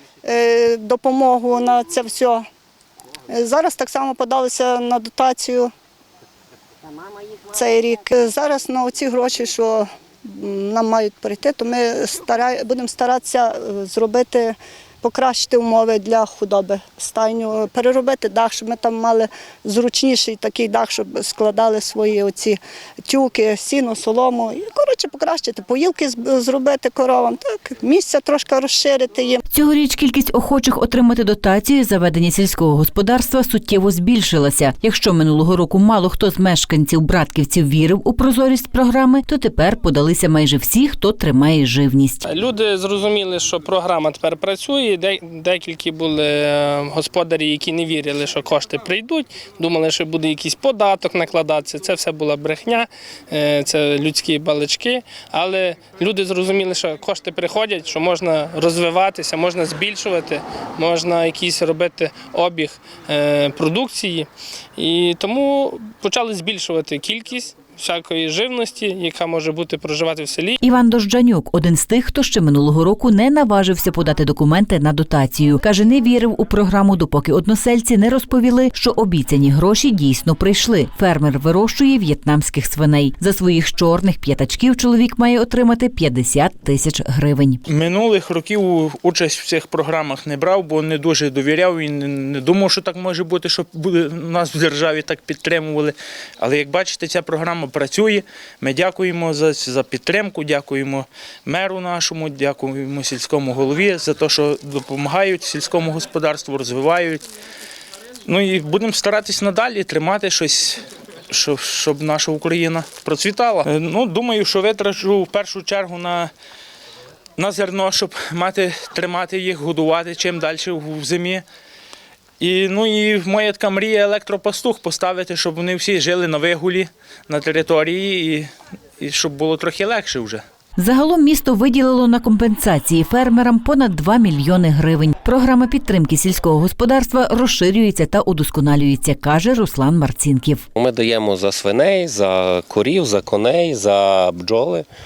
е, допомогу на це все. Е, Зараз так само подалися на дотацію цей рік. Е, Зараз на оці гроші, що нам мають прийти, то ми будемо старатися зробити, покращити умови для худоби стайню, переробити дах, щоб ми там мали зручніший такий дах, щоб складали свої оці тюки, сіно, солому. І, коротше, покращити, поїлки з- зробити коровам, так, місця трошки розширити їм. Цьогоріч кількість охочих отримати дотацію за ведення сільського господарства суттєво збільшилася. Якщо минулого року мало хто з мешканців братківців вірив у прозорість програми, то тепер подалися майже всі, хто тримає живність. Люди зрозуміли, що програма тепер працює. Де- Декілька були е, господарі, які не вірили, що кошти прийдуть. Думали, що буде якийсь податок накладатися. Це все була брехня, е, це людські балачки. Але люди зрозуміли, що кошти приходять, що можна розвиватися, можна збільшувати, можна якийсь робити обіг е, продукції. І тому почали збільшувати кількість всякої живності, яка може бути проживати в селі. Іван Дожджанюк один з тих, хто ще минулого року не наважився подати документи на дотацію. Каже, не вірив у програму, допоки односельці не розповіли, що обіцяні гроші дійсно прийшли. Фермер вирощує в'єтнамських свиней. За своїх чорних п'ятачків чоловік має отримати 50 тисяч гривень. Минулих років участь в цих програмах не брав, бо не дуже довіряв і не, думав, що так може бути, щоб буде нас в державі так підтримували. Але як бачите, ця програма працює. Ми дякуємо за, за підтримку, дякуємо меру нашому, дякуємо сільському голові за те, що допомагають сільському господарству, розвивають. Ну і будемо старатись надалі тримати щось. Щоб, наша Україна процвітала. Е, Ну, думаю, що витрачу в першу чергу на на зерно, щоб мати, тримати їх, годувати чим далі в зимі. І, ну, і моя така мрія електропастух поставити, щоб вони всі жили на вигулі на території і, і щоб було трохи легше вже. Загалом місто виділило на компенсації фермерам понад 2 мільйони гривень. Програма підтримки сільського господарства розширюється та удосконалюється, каже Руслан Марцінків. Ми даємо за свиней, за корів, за коней, за бджоли.